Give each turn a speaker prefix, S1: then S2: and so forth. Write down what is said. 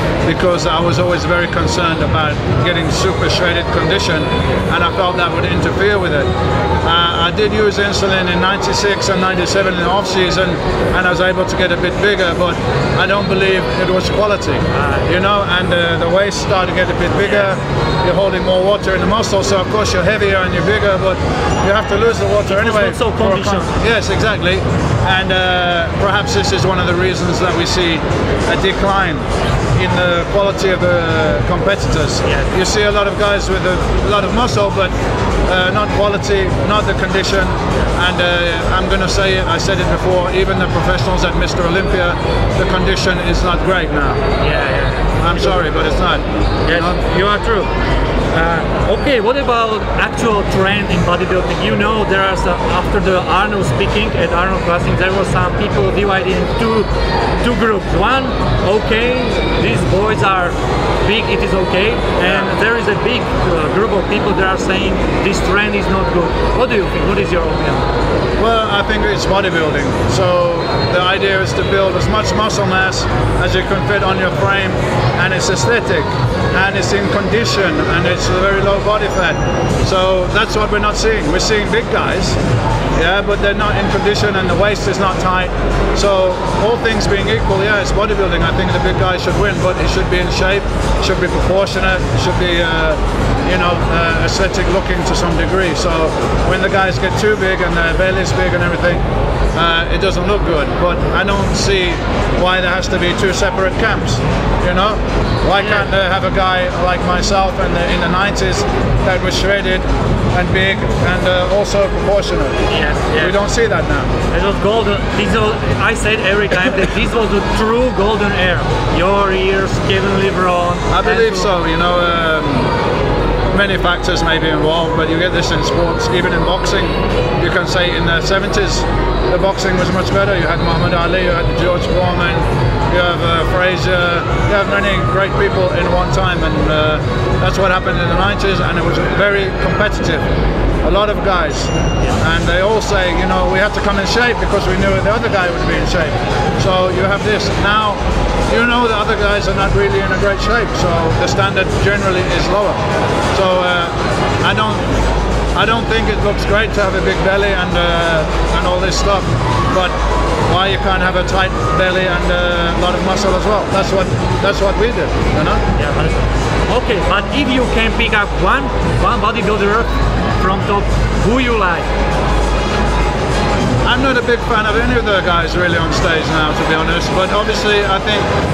S1: because I was always very concerned about getting super shredded condition and I felt that would interfere with it. Uh, I did use insulin in 96 and 97 in off-season and I was able to get a bit bigger but I don't believe it was quality, you know, and uh, the waist started to get a bit bigger, you're holding more water in the muscle so of course you're heavier and you're bigger but you have to lose the water
S2: It
S1: anyway.
S2: so conditioned.
S1: Yes, exactly. And uh, perhaps this is one of the reasons that we see a decline in the quality of the competitors.
S2: Yes.
S1: You see a lot of guys with a, lot of muscle, but uh, not quality, not the condition. And uh, I'm going to say it, I said it before, even the professionals at Mr. Olympia, the condition is not great now.
S2: Yeah, yeah.
S1: I'm sorry, but it's not.
S2: Yes, you are true. Uh, okay, what about actual trend in bodybuilding? You know, there are some, after the Arnold speaking at Arnold Classic, there were some people divided in two two groups. One, okay, these boys are big, it is okay, and there is a big uh, group of people that are saying this trend is not good. What do you think? What is your opinion?
S1: Well, I think it's bodybuilding. So the idea is to build as much muscle mass as you can fit on your frame, and it's aesthetic, and it's in condition, and it's a very low body fat. So that's what we're not seeing. We're seeing big guys, yeah, but they're not in condition, and the waist is not tight. So all things being equal, yeah, it's bodybuilding. I think the big guy should win, but he should be in shape, should be proportionate, should be, uh, you know, uh, aesthetic looking to some degree. So when the guys get too big and their belly's big and everything, uh, it doesn't look good. But I don't see why there has to be two separate camps. You know, why can't they have a guy like myself the in the 90s that was shredded and big and uh, also proportional.
S2: Yes,
S1: We don't see that now.
S2: It was golden. This was, I said every time that this was the true golden era. Your years, Kevin Levrone.
S1: I believe so. You know, um, many factors may be involved, but you get this in sports, even in boxing. You can say in the 70s, the boxing was much better. You had Muhammad Ali, you had George Foreman, you have uh, Frazier, you have many great people in one time, and uh, that's what happened in the 90s, and it was very competitive. A lot of guys, and they all say, you know, we had to come in shape because we knew the other guy would be in shape. So you have this now. You know the other guys are not really in a great shape, so the standard generally is lower. So uh, I don't, I don't think it looks great to have a big belly and uh, and all this stuff, but why you can't have a tight belly and uh, a lot of muscle as well? That's what that's what we did, you know.
S2: Yeah, okay, but if you can pick up one one bodybuilder from top, who you like?
S1: I'm not a big fan of any of the guys really on stage now, to be honest. But obviously, I think